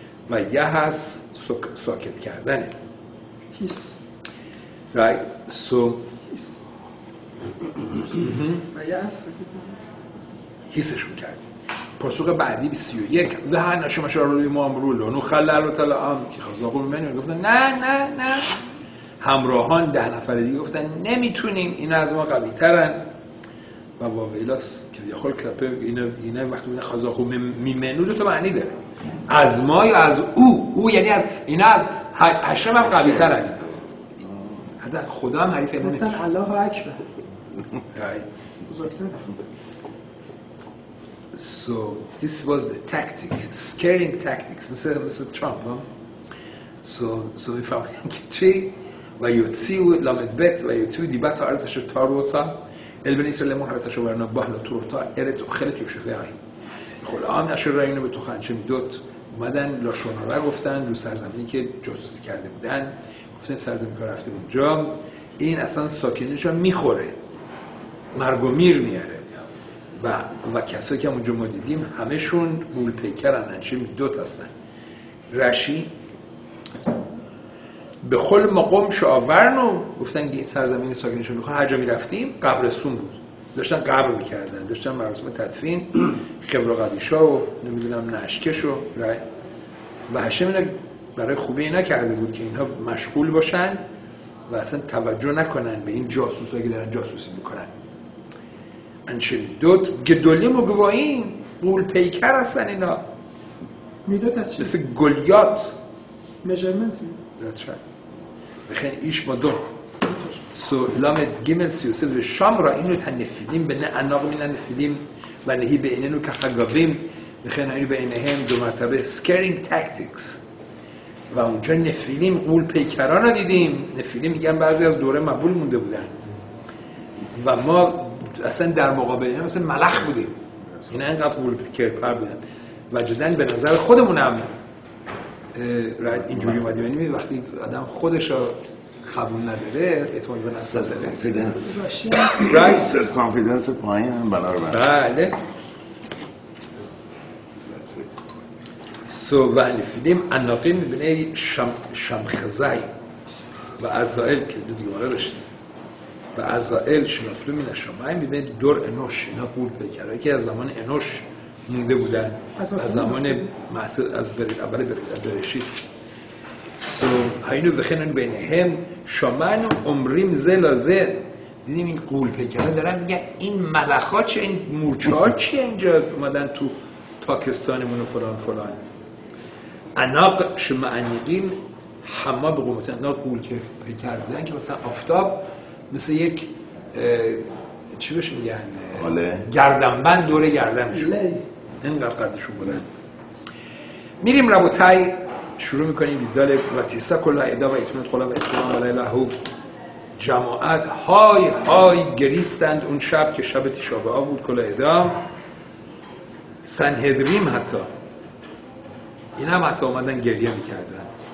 و یه هست ساکت کردنه. هیس right? So هیس حسشون کرد. پاسخ بعدی به سی و یک. ده هر نشه مشار روی ما امرو لانو خلل و تلعام که خزاقو منو گفتن نه نه نه. همراهان ده نفر دیگه گفتن نمی‌تونیم اینا از ما قوی ترن و واویلاس که کلپه اینا, اینا وقتی میگن خزاقو میمنو دو تا معنی داره. از ما یا از او؟ او یعنی از اینا از هشم هم قوی ترن اینا حتی خدا هم حریف اینا نمیشه الله اکبر. بزرگتر. So this was the tactic, scaring tactics. مثل مثل ترامپ ها. So so می‌فهمن که چی؟ و یوتسیو لامد بت و یوتسیو دیبت ارزش تاروتا. البن اسرائیل مون ارزش ورنا بحل توروتا ارت خلت یوشفه های خل آن اشر راینو به تو خنچه میدوت اومدن لاشونارا گفتن رو سرزمینی که جاسوسی کرده بودن گفتن سرزمین که رفته اونجا این اصلا ساکنینش می‌خوره مرگ و میر میاره و, و کسایی که اونجا ما دیدیم همشون گول پیکرن انچه دوت هستن رشی به خل مقام شاورنو گفتن که این سرزمین ساکنشون می‌خوان هر جا می‌رفتیم قبرستون بود. داشتن قبر می‌کردن. داشتن مراسم تدفین خبر و قدیشا و نمی‌دونم نشکش و رای. و هشم اینا برای خوبی اینا کرده بود که اینها مشغول باشن و اصلا توجه نکنن به این جاسوس که دارن جاسوسی می‌کنن. انشدود گدولیم و گواهیم قول پیکر هستن اینا. میدوت از چی؟ مثل گلیات. میجرمنت That's right. بخین ایش مدون سو لامد گیمل سیوسه و شام را اینو تا نفیلیم به نه اناق مینن نفیلیم و نهی به ایننو که خگابیم بخین اینو به اینهم دو مرتبه scaring tactics. و اونجا نفیلیم قول پیکران رو دیدیم نفیلیم میگن بعضی از دوره مبول مونده بودن و ما اصلا در مقابل اینا مثل ملخ بودیم اینا انقدر قول پیکر پر بودن و جدا به نظر خودمونم اه، رد اینجوری اومدیم یعنی وقتی آدم خودش رو قبول نداره اعتماد به نفس نداره. کانفیدنس رایت سلف کانفیدنس پایین هم بنا رو بر بله سو و الفیلیم اناقین می‌بینه شم شمخزای و ازائل که دو دیگه داشتیم و ازائل شنافلو می نشامه می‌بینه دور انوش اینا قول پیکرهایی که از زمان انوش مونده بودن. از زمان از. اول بر... برشید. سو هینو بخینن بینهم شامان و عمریم زلازل دیدیم این قول پیکره دارن میگن این ملخا چه؟ این مورچه ها چیه اینجا؟ اومدن تو تاکستانمون و فلان فلان. اناق شمعنیقین حما به قومت اناق قول که پیکر بودن که مثلا آفتاب مثل یک چی بهش میگن؟ گردنبند دور گردنشون لی اینقدر قدشون بلند میریم ربوتای شروع می‌کنیم. دیدال و تیسا کلا ادا و اتمنت قلا و اتمام و لهو جماعت های های گریستند اون شب که شب تیشابه ها بود کلا ادا سنهدریم حتی. این هم حتی آمدن گریه می‌کردن.